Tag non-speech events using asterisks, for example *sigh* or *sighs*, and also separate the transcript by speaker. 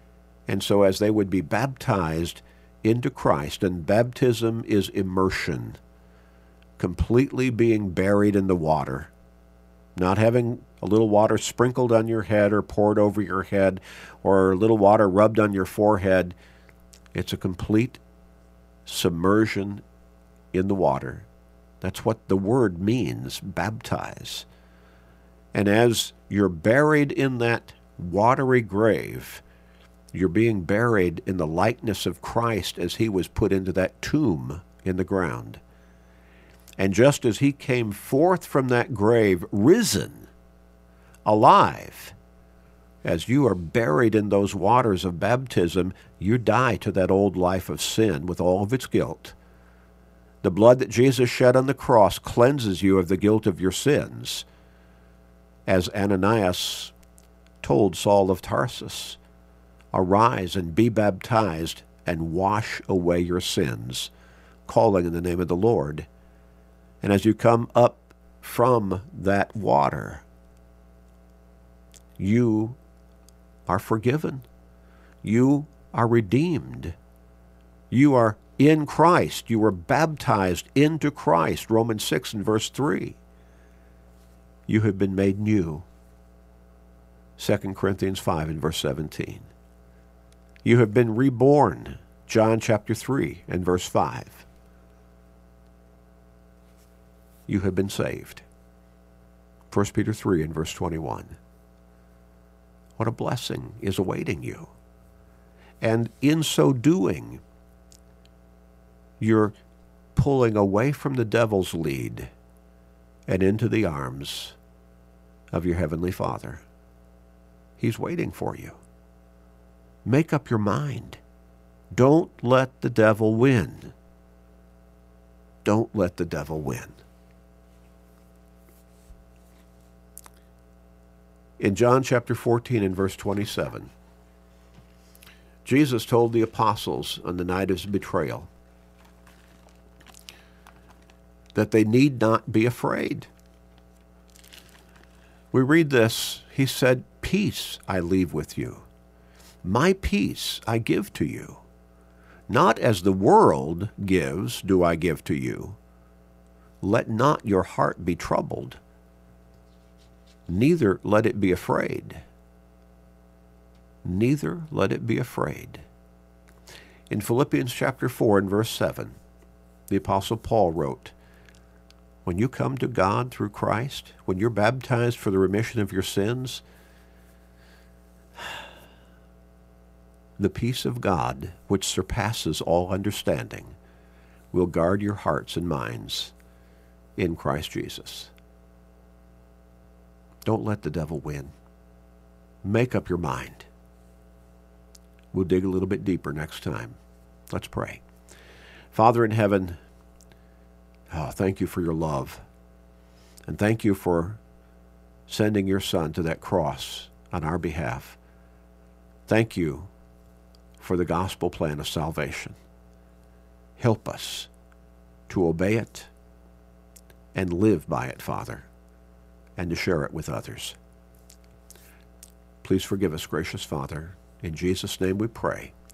Speaker 1: And so as they would be baptized into Christ, and baptism is immersion, completely being buried in the water, not having a little water sprinkled on your head or poured over your head or a little water rubbed on your forehead. It's a complete submersion in the water. That's what the word means, baptize. And as you're buried in that watery grave, you're being buried in the likeness of Christ as he was put into that tomb in the ground. And just as he came forth from that grave, risen, alive. As you are buried in those waters of baptism, you die to that old life of sin with all of its guilt. The blood that Jesus shed on the cross cleanses you of the guilt of your sins. As Ananias told Saul of Tarsus, Arise and be baptized and wash away your sins, calling in the name of the Lord. And as you come up from that water, you are forgiven. You are redeemed. You are in Christ. You were baptized into Christ. Romans 6 and verse 3. You have been made new. 2 Corinthians 5 and verse 17. You have been reborn. John chapter 3 and verse 5. You have been saved. 1 Peter 3 and verse 21. What a blessing is awaiting you. And in so doing, you're pulling away from the devil's lead and into the arms of your Heavenly Father. He's waiting for you. Make up your mind. Don't let the devil win. Don't let the devil win. In John chapter 14 and verse 27, Jesus told the apostles on the night of his betrayal that they need not be afraid. We read this. He said, Peace I leave with you. My peace I give to you. Not as the world gives do I give to you. Let not your heart be troubled, neither let it be afraid. Neither let it be afraid. In Philippians chapter 4 and verse 7, the Apostle Paul wrote, When you come to God through Christ, when you're baptized for the remission of your sins, *sighs* the peace of God, which surpasses all understanding, will guard your hearts and minds in Christ Jesus. Don't let the devil win. Make up your mind. We'll dig a little bit deeper next time. Let's pray. Father in heaven, oh, thank you for your love. And thank you for sending your Son to that cross on our behalf. Thank you for the gospel plan of salvation. Help us to obey it and live by it, Father, and to share it with others. Please forgive us, gracious Father. In Jesus' name we pray.